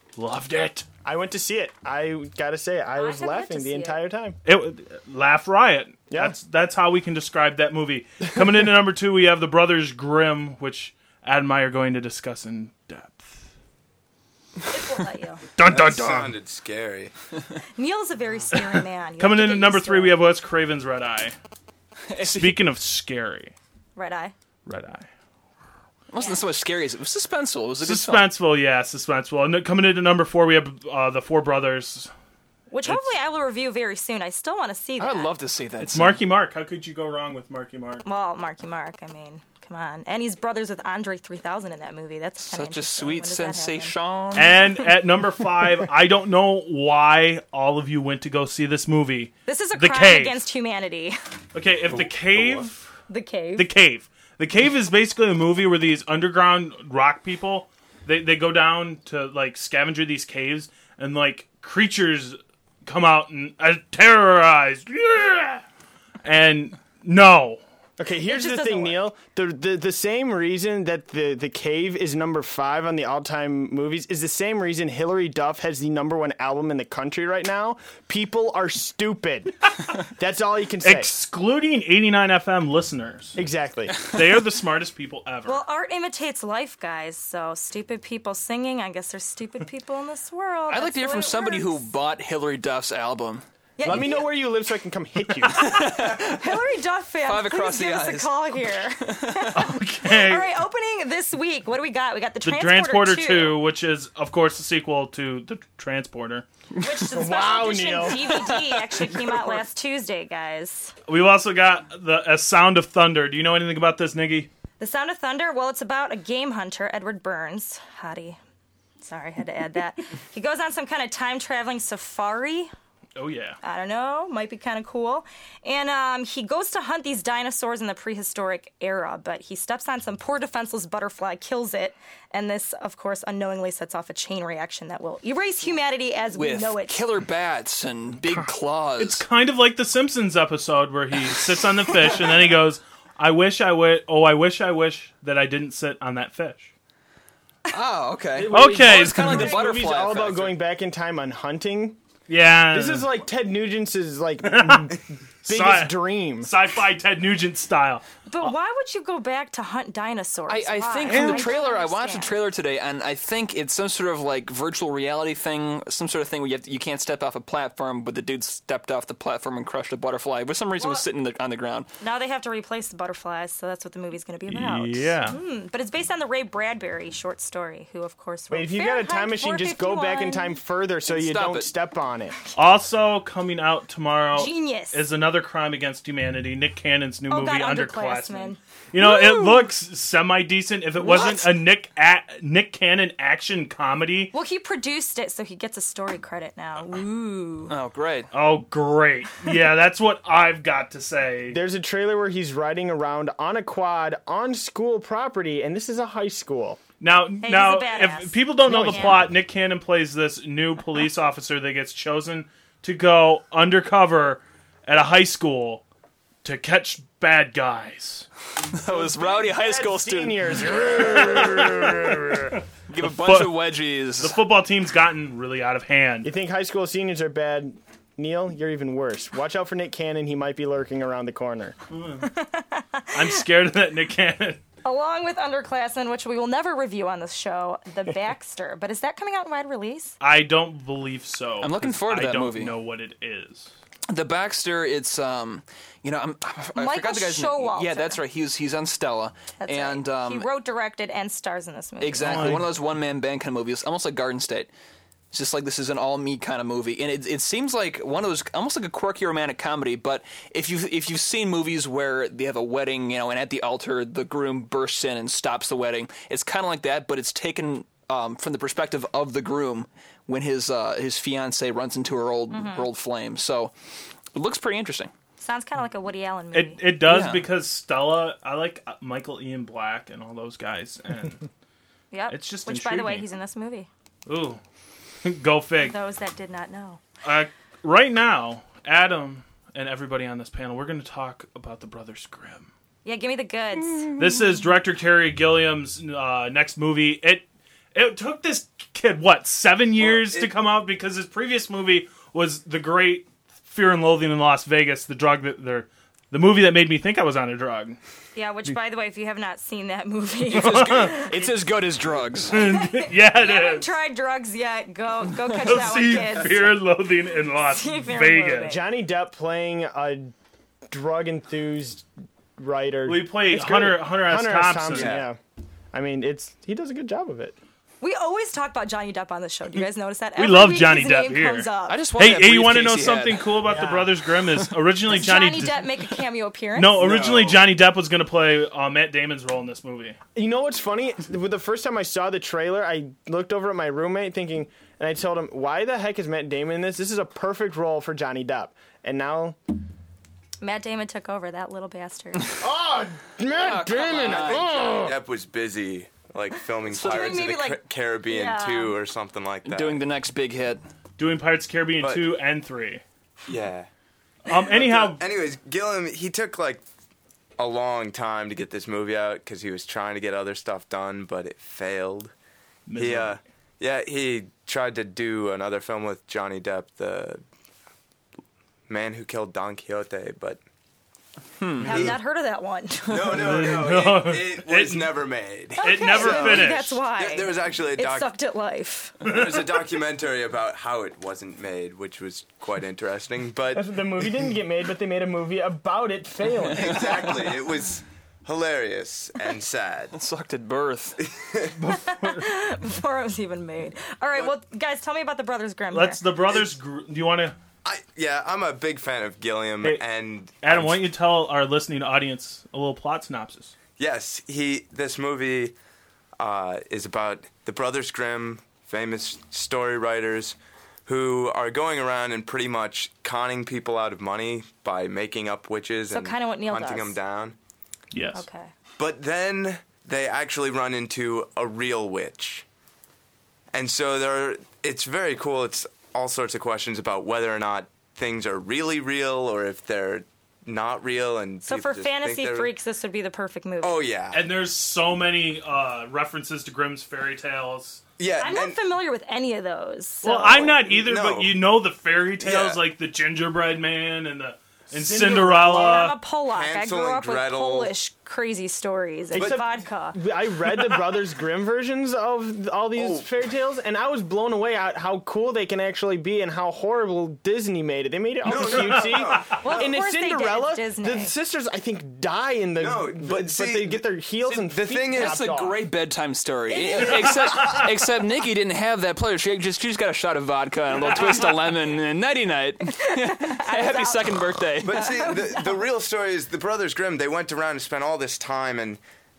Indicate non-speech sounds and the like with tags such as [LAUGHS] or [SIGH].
Loved it. I went to see it. I gotta say, I haven't was went to laughing see the it. entire time. It w- laugh riot. Yeah. That's that's how we can describe that movie. Coming into number two, we have the Brothers Grimm, which Ad and I are going to discuss in depth. We'll let you. Dun dun dun. sounded scary. Neil's [LAUGHS] a very scary man. You Coming have in to at get number used to three, it. we have Wes Craven's Red [LAUGHS] Eye. Speaking of scary, Red Eye. Red Eye. It wasn't so much scary. as It was suspenseful. It was a good film. Suspenseful, yeah, suspenseful. And then coming into number four, we have uh, the Four Brothers. Which hopefully I will review very soon. I still want to see I that. would love to see that. It's Marky Mark. How could you go wrong with Marky Mark? well, Marky Mark, I mean. Come on. And he's brothers with Andre 3000 in that movie. That's kinda Such a interesting. sweet When does that happen? sensation. And at number five, I don't know why all of you went to go see this movie. This is a The crime Cave. against humanity. [LAUGHS] Okay, if the cave, The Cave. the cave, the cave is basically a movie where these underground rock people they they go down to like scavenger these caves and like creatures come out and uh, terrorize. Yeah! And no, Okay, here's just the doesn't thing, Neil. The, the the same reason that the the cave is number five on the all time movies is the same reason Hillary Duff has the number one album in the country right now. People [LAUGHS] are stupid. That's all you can say. excluding 89 FM listeners, exactly. they are the smartest people ever. Well, art imitates life, guys. So stupid people singing. I guess there's stupid people in this world. I'd like to hear That's the way from it somebody who works. bought Hillary Duff's album. Yeah, Let me know where you live so I can come hit [LAUGHS] you. [LAUGHS] Hillary Duff fan. Five please across the give us eyes. a call [LAUGHS] here. [LAUGHS] okay. All right, opening this week. What do we got? We got the The Transporter, Transporter 2, which is, of course, the sequel to The Transporter. which is a [LAUGHS] special Wow, edition Neil. DVD actually came [LAUGHS] out last Tuesday, guys. We've also got the A Sound of Thunder. Do you know anything about this, Niggy? The Sound of Thunder. Well, it's about a game hunter, Edward Burns, hottie. Sorry, had to add [LAUGHS] that. he goes on some kind of time traveling safari. Oh, yeah. I don't know, might be kind of cool. And um, he goes to hunt these dinosaurs in the prehistoric era, but he steps on some poor defenseless butterfly, kills it, and this, of course, unknowingly sets off a chain reaction that will erase humanity as With we know it. killer bats and big claws. It's kind of like the Simpsons episode where he sits on the fish and then he goes, I wish I would. Oh, I wish I wish that I didn't sit on that fish. oh, okay. Okay. it's kind of like the This movie's butterfly. all about effect. going back in time on hunting. Yeah. Uh. This is like Ted Nugent's [LAUGHS] like Sci- biggest dream. Sci fi Ted Nugent style. But why would you go back to hunt dinosaurs? Oh. I, I Why? think from the don't trailer, I watched the understand. trailer today, and I think it's some sort of like virtual reality thing, some sort of thing where you, have to, you can't step off a platform, but the dude stepped off the platform and crushed a butterfly. For some reason, was Well- sitting the, on the ground. Now they have to replace the butterflies, so that's what the movie's going to be about. Yeah. Hmm, But it's based on the Ray Bradbury short story, who, of course, wrote If you got a time Fahrenheit machine, just go back 451. in time further so you Stop don't it. step on [LAUGHS] it. Also coming out tomorrow Genius. is another crime against humanity. Nick Cannon's new Oh, movie God, Underclassmen. Underclassmen. You know, it looks semi decent. If it wasn't What? a Nick a- Nick Cannon action comedy, Well, he produced it, so he gets a story credit [LAUGHS] now. Ooh. Oh, [LAUGHS] great. oh great! Yeah, that's what I've got to say. There's a trailer where he's riding around on a quad on school property, and this is a high school. Now, a now, badass. if people don't know No, the yeah. plot, Nick Cannon plays this new police officer that gets chosen to go undercover at a high school to catch bad guys. Those rowdy high school students Seniors. [LAUGHS] give a bunch fu- of wedgies. The football team's gotten really out of hand. you think high school seniors are bad? Neil, you're even worse. Watch out for Nick Cannon. He might be lurking around the corner. I'm scared of that Nick Cannon. Along with Underclassmen, which we will never review on this show, [LAUGHS] The Baxter. but is that coming out in wide release? I don't believe so. I'm looking forward to I that don't movie. know what it is. The Baxter, it's um, you know, I'm, I Michael forgot the guy's Showalter. name. Yeah, that's right. He's he's on Stella, That's and right. um, he wrote, directed, and stars in this movie. Exactly. One of those one man band kind of movies, almost like Garden State. It's just like this is an all me kind of movie, and it, it seems like one of those almost like a quirky romantic comedy. But if you if you've seen movies where they have a wedding, you know, and at the altar the groom bursts in and stops the wedding, it's kind of like that, but it's taken um, from the perspective of the groom when his uh, his fiance runs into her old Mm-hmm. her old flame. So it looks pretty interesting. Sounds kind of like a Woody Allen movie. It it does Yeah. because Stella. I like uh, Michael Ian Black and all those guys. [LAUGHS] And yep. it's just Which, by the way, intriguing. he's in this movie. ooh, go fig. Those that did not know. Uh, right now, Adam and everybody on this panel, we're going to talk about the Brothers Grimm. Yeah, give me the [LAUGHS] goods. This is director Terry Gilliam's uh, next movie. It it took this kid what seven years to come out because his previous movie was the great Fear and Loathing in Las Vegas, the drug that they're. The movie that made me think I was on a drug. [LAUGHS] Yeah, which, by the way, if you have not seen that [LAUGHS] movie, It's as good as drugs. Hmm. Yeah, it haven't is. tried drugs yet, go [LAUGHS] go catch that one, See kids. Fear and Loathing in Las See Fear and Vegas. Loathing. Johnny Depp playing a drug enthused writer. We played It's Hunter great. Hunter S. Hunter Thompson. S. Thompson. Yeah. Yeah. I mean, it's he does a good job of it. We always talk about Johnny Depp on the show. Do you guys notice that? We love week Johnny his Depp name here. Comes up. I just want Hey, that hey, you want to briefcase know he had. something cool about the Brothers Grimm? Is [LAUGHS] originally Does Johnny, Johnny, D- Depp make a [LAUGHS] cameo appearance? No, originally Johnny Depp was going to play uh, Matt Damon's role in this movie. You know what's funny? With the first time I saw the trailer, I looked over at my roommate thinking, and I told him, "Why the heck is Matt Damon in this? This is a perfect role for Johnny Depp." And now, Matt Damon took over that [LAUGHS] little bastard. Matt Damon. Depp was busy like filming Pirates of Maybe the Car- like- Caribbean yeah. 2 or something like that. Doing the next big hit. Doing Pirates of the Caribbean But- 2 and 3. yeah. Um, [LAUGHS] anyhow, Anyways, Gillum he took like a long time to get this movie out because he was trying to get other stuff done, but it failed. He, uh, yeah, he tried to do another film with Johnny Depp, the man who killed Don Quixote, but Have not heard of that one. no, no, no, it, it was never made. it never [LAUGHS] Okay, finished. That's why. There, there was actually a it doc- sucked at life. [LAUGHS] there was a documentary about how it wasn't made, which was quite interesting. But The movie didn't get made, but they made a movie about it failing. [LAUGHS] exactly, it was hilarious and sad. Sucked at [LAUGHS] birth. Before it was even made. All right, well, guys, tell me about the Brothers Grimm. Let's here. the brothers. Gr- do you want to, I, yeah, I'm a big fan of Gilliam, Hey. and Adam? Why don't you tell our listening audience a little plot synopsis? yes, he. This movie uh, is about the Brothers Grimm, famous story writers, who are going around and pretty much conning people out of money by making up witches and kinda what Neil hunting does. them down. Yes. Okay. But then they actually run into a real witch. And so there it's very cool. It's all sorts of questions about whether or not things are really real or if they're not real and So people for just think fantasy they're- freaks, this would be the perfect movie. Oh yeah. And there's so many uh, references to Grimm's fairy tales. yeah. I'm not and- familiar with any of those. so- Well, I'm not either, No. but you know the fairy tales Yeah. like the Gingerbread Man and the and Dude, I'm a Cinderella. Polak. Hansel I grew and up Gretel. with Polish crazy stories and Except- vodka. I read the Brothers Grimm versions of all these Oh. fairy tales, and I was blown away at how cool they can actually be and how horrible Disney made it. They made it all cutesy. Well, of In the course they did. It's Cinderella, Disney. the sisters I think die in the, No, but, but but see, they get their heels see, and the feet thing is- chopped That's That's a off. great bedtime story. E- except, except Nikki didn't have that pleasure. She just she just got a shot of vodka and a little twist of lemon and nighty night. [LAUGHS] Happy second birthday. But see, the, [LAUGHS] the real story is the Brothers Grimm, they went around and spent all this time and